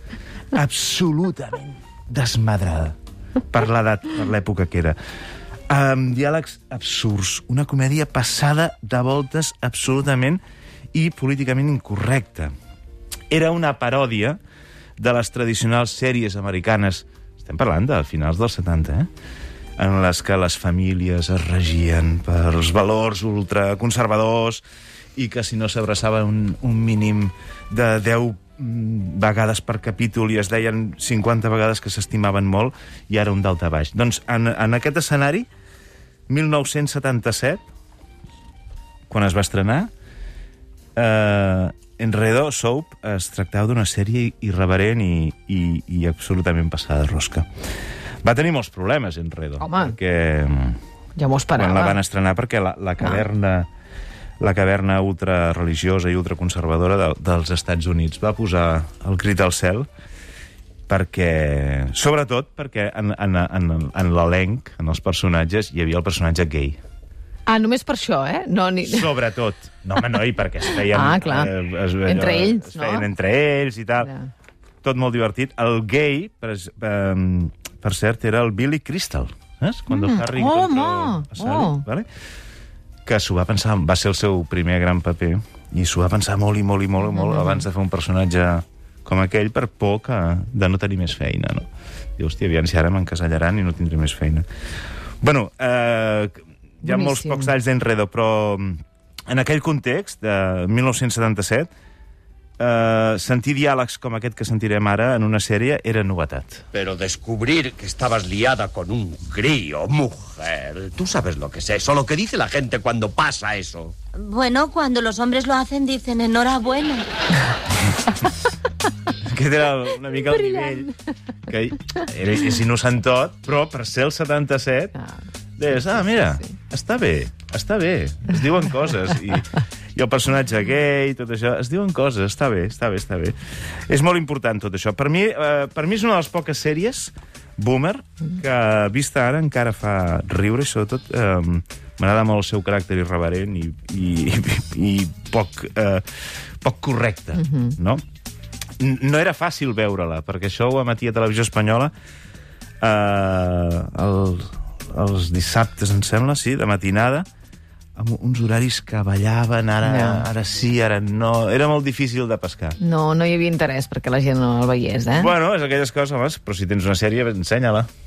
absolutament desmadrada per l'edat, per l'època que era. amb diàlegs absurds, una comèdia passada de voltes absolutament i políticament incorrecta. Era una paròdia de les tradicionals sèries americanes, estem parlant de finals dels 70, eh? en les que les famílies es regien pels valors ultraconservadors i que si no s'abraçaven un, un mínim de 10 mm, vegades per capítol i es deien 50 vegades que s'estimaven molt i ara un dalt a baix. Doncs en, en aquest escenari, 1977, quan es va estrenar, eh, Enredo Soap es tractava d'una sèrie irreverent i, i, i absolutament passada de rosca. Va tenir molts problemes, Enredo. Home. Perquè Ja m'ho esperava. Ah. quan la van estrenar, perquè la, la caverna la caverna ultrareligiosa i ultraconservadora de, dels Estats Units va posar el crit al cel perquè, sobretot perquè en, en, en, en l'elenc, en els personatges, hi havia el personatge gay. Ah, només per això, eh? No, ni... Sobretot. No, home, no, i perquè es feien... eh, Ah, clar. es, Entre ells, es feien no? entre ells i tal. Ja. Tot molt divertit. El gay, per, es- eh, per cert, era el Billy Crystal. Saps? Quan mm. Harry home, encontra a Sally, oh. vale? que s'ho va pensar, va ser el seu primer gran paper, i s'ho va pensar molt i molt i molt, i molt Mm-hmm. abans de fer un personatge com aquell per por que, de no tenir més feina, no? Diu, hòstia, aviam si ara m'encasellaran i no tindré més feina. Bueno, eh, hi ha Boníssim. molts pocs talls d'enredo, però mm, en aquell context de 1977, eh, sentir diàlegs com aquest que sentirem ara en una sèrie era novetat. Pero descubrir que estabas liada con un grillo, mujer. Tú sabes lo que es eso, lo que dice la gente cuando pasa eso. Bueno, cuando los hombres lo hacen dicen enhorabuena. Aquest era una mica el nivell. Que era, és innocent tot, però per ser el 77... Ah. Deies, ah, mira, sí. està bé, està bé, es diuen coses. I, i el personatge gay, tot això, es diuen coses, està bé, està bé, està bé. És molt important tot això. Per mi, eh, per mi és una de les poques sèries, Boomer, que vista ara encara fa riure i sobretot eh, m'agrada molt el seu caràcter irreverent i, i, i, i poc, eh, poc correcte, Mhm. no? no era fàcil veure-la, perquè això ho emetia Televisió Espanyola eh, el, els dissabtes, em sembla, sí, de matinada, amb uns horaris que ballaven, ara, Ja. ara sí, ara no... Era molt difícil de pescar. No, no hi havia interès perquè la gent no el veiés, eh? Bueno, és aquelles coses, home, però si tens una sèrie, ensenya-la.